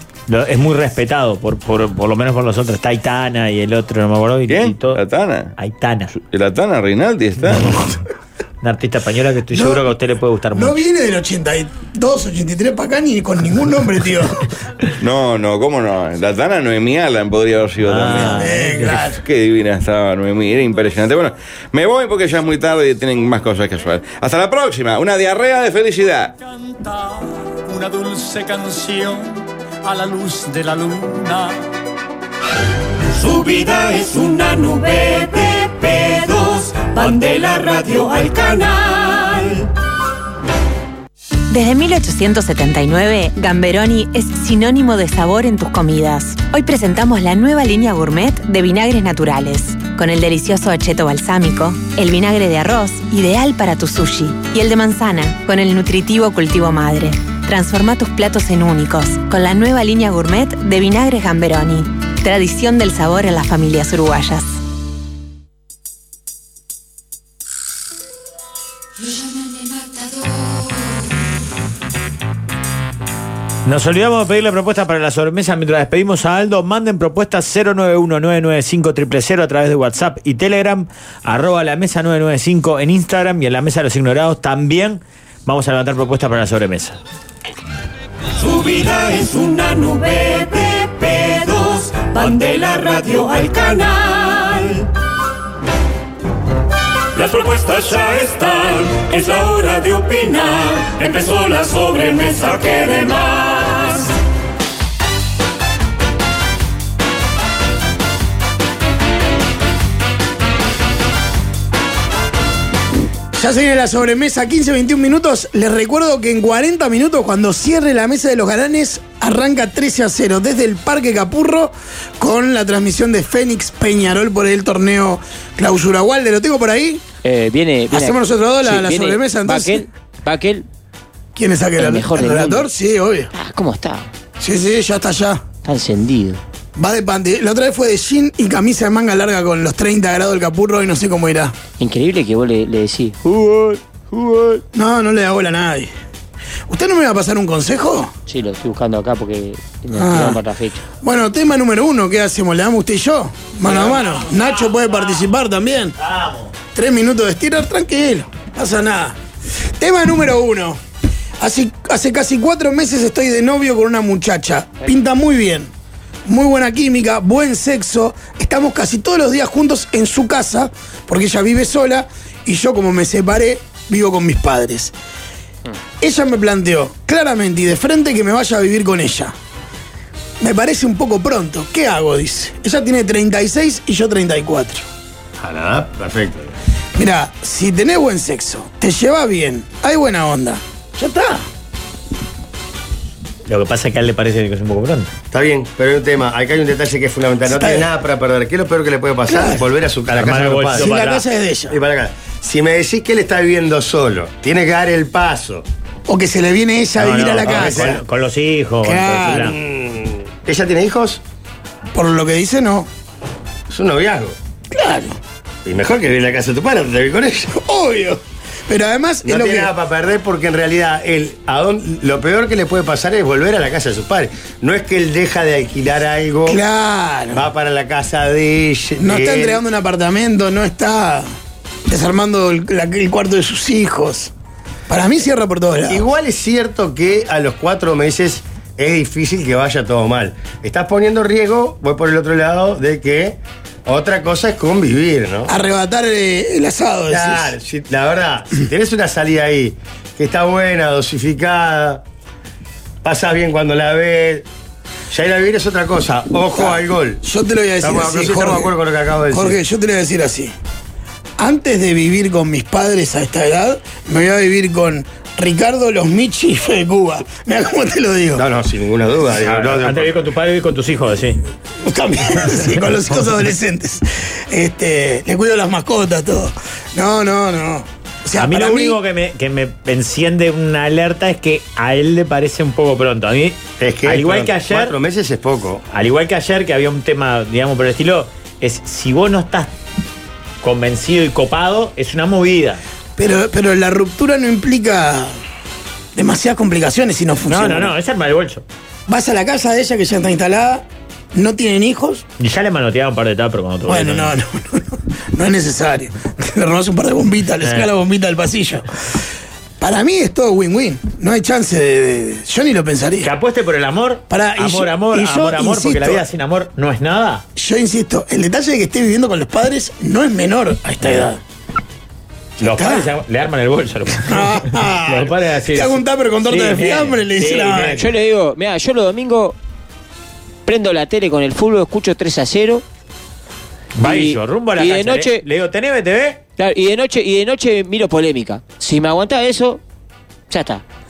Lo- es muy respetado, por, por, por lo menos por nosotros. Está Aitana y el otro, no me acuerdo. y- y ¿Quién? todo- ¿La Tana? Aitana, ¿La Tana Rinaldi está? una artista española que estoy No, seguro que a usted le puede gustar mucho. No viene del 82, 83 para acá ni con ningún nombre, tío. No, no, ¿cómo no? La Tana Noemí Alan podría haber sido Ah. también. Eh, claro. Qué divina estaba Noemí, era impresionante. Bueno, me voy porque ya es muy tarde y tienen más cosas que hacer. Hasta la próxima, una diarrea de felicidad. cantar una dulce canción a la luz de la luna. Su vida es una nube de pedos. Van de la radio al canal. Desde 1879, Gamberoni es sinónimo de sabor en tus comidas. Hoy presentamos la nueva línea gourmet de vinagres naturales, con el delicioso acheto balsámico, el vinagre de arroz, ideal para tu sushi, y el de manzana, con el nutritivo cultivo madre. Transforma tus platos en únicos, con la nueva línea gourmet de vinagres Gamberoni. Tradición del sabor en las familias uruguayas. Nos olvidamos de pedir la propuesta para la sobremesa mientras despedimos a Aldo. Manden propuestas 091995000 a través de WhatsApp y Telegram, arroba la mesa 995 en Instagram y en la mesa de los ignorados también vamos a levantar propuestas para la sobremesa. Su vida es una nube de pedos. Van de la radio al canal. Las propuestas ya están, es la hora de opinar. Empezó la sobremesa que de más. Ya se viene la sobremesa, 15, 21 minutos. Les recuerdo que en 40 minutos, cuando cierre la mesa de los galanes, arranca 13 a 0 desde el Parque Capurro con la transmisión de Fénix Peñarol por el torneo Clausura Walde. ¿Lo tengo por ahí? Eh, viene, viene- Hacemos nosotros dos la- la viene sobremesa, entonces. Baquel, Baquel. ¿Quién es aquel? El mejor ¿El del relator? mundo. Sí, obvio. Ah, ¿Cómo está? Sí, sí, ya está allá. Está encendido. Va de pante. La otra vez fue de jean y camisa de manga larga con los 30 grados del Capurro y no sé cómo irá. Increíble que vos le, le decís. "Uh, Fútbol, fútbol. No, no le da bola a nadie. ¿Usted no me va a pasar un consejo? Sí, lo estoy buscando acá porque me Ah. tiraron para la fecha. Bueno, tema número uno, ¿qué hacemos? ¿Le damos usted y yo? Mano a mano. Nacho puede participar también. Vamos. Tres minutos de estirar, tranquilo. Pasa nada. Tema número uno. Hace, hace casi cuatro meses estoy de novio con una muchacha. Pinta muy bien. Muy buena química, buen sexo. Estamos casi todos los días juntos en su casa, porque ella vive sola y yo como me separé, vivo con mis padres. Ella me planteó claramente y de frente que me vaya a vivir con ella. Me parece un poco pronto. ¿Qué hago? Dice. Ella tiene 36 y yo 34. A la edad, perfecto. Mira, si tenés buen sexo, te llevas bien, hay buena onda. Ya está. Lo que pasa es que a él le parece que es un poco pronto. Está bien, pero hay un tema, acá hay un detalle que es fundamental. No Está tiene bien. nada para perder. ¿Qué es lo peor que le puede pasar? Claro. Volver a su a la Armar casa el de los bolso padres. Si la atrás. casa es de ella. Y para acá. Si me decís que él está viviendo solo, tiene que dar el paso. O que se le viene ella a No, vivir no, a la con- casa. Con, con los hijos. con- Ah, Claro. con- Mm, ¿Ella tiene hijos? Por lo que dice, no. Es un noviazgo. Claro. Y mejor que vivir en la casa de tu padre, te vivir con ella. Obvio. Pero además No es lo tiene que. nada para perder porque en realidad él, a dónde- lo peor que le puede pasar es volver a la casa de sus padres. No es que él deja de alquilar algo, Claro. va para la casa de ella. No de está él. entregando un apartamento, no está desarmando el, la- el cuarto de sus hijos. Para mí cierra por todos lados. Igual es cierto que a los cuatro meses es difícil que vaya todo mal. Estás poniendo riesgo, voy por el otro lado, de que otra cosa es convivir, Ah, ¿no? Arrebatar eh, el asado. decís. Claro, si- la verdad, si tenés una salida ahí que está buena, dosificada, pasas bien cuando la ves. Ya ir a vivir es otra cosa. Ojo al gol. Yo te lo voy a decir Estamos- no sé así, si estamos de acuerdo con lo que acabo de decir. Jorge, yo te lo voy a decir así. Antes de vivir con mis padres a esta edad, me voy a vivir con Ricardo, los Michi y Fede Cuba. Mira cómo te lo digo. No, no, sin ninguna duda. digo, no, no, Ah, Antes de vivir con tu padre, vivir con tus hijos, sí. También, sí, con los hijos adolescentes. Este, le cuido las mascotas, todo. No, no, no. O sea, a mí para lo único que, me, que me enciende una alerta es que a él le parece un poco pronto. A mí, es que al igual perdón, que ayer, Cuatro meses es poco. Al igual que ayer, que había un tema, digamos, por el estilo, es si vos no estás convencido y copado, es una movida. pero, pero la ruptura no implica demasiadas complicaciones si no No, funciona. no, no, es arma del bolso. Vas a la casa de ella que ya está instalada, no tienen hijos, Y ya le manotearon un par de tapas cuando tuvo. Bueno, no, no, no, no, no es necesario. Le robás un par de bombitas, Eh. le sacás la bombita del pasillo. Para mí es todo win-win. No hay chance de, de- de- Yo ni lo Que pensaría. apueste por el amor. Pará, y amor, yo- amor, y yo amor, amor, porque la insisto. vida sin amor no es nada. Yo insisto, el detalle de que esté viviendo con los padres no es menor a Eh. esta edad. Los está. Ah, padres le arman el bolso. Los los padres así. Te hago un tupper con torta Sí, de nene, fiambre, le sí, dice la- nene. Yo le digo, mira, yo los domingos prendo la tele con el fútbol, escucho 3 a 0. Baillo, rumbo a la y de cancha. ¿eh? Le- noche- Le digo, ¿tenés BTV? Claro, y de noche, y de noche miro polémica. Si me aguanta eso, ya está.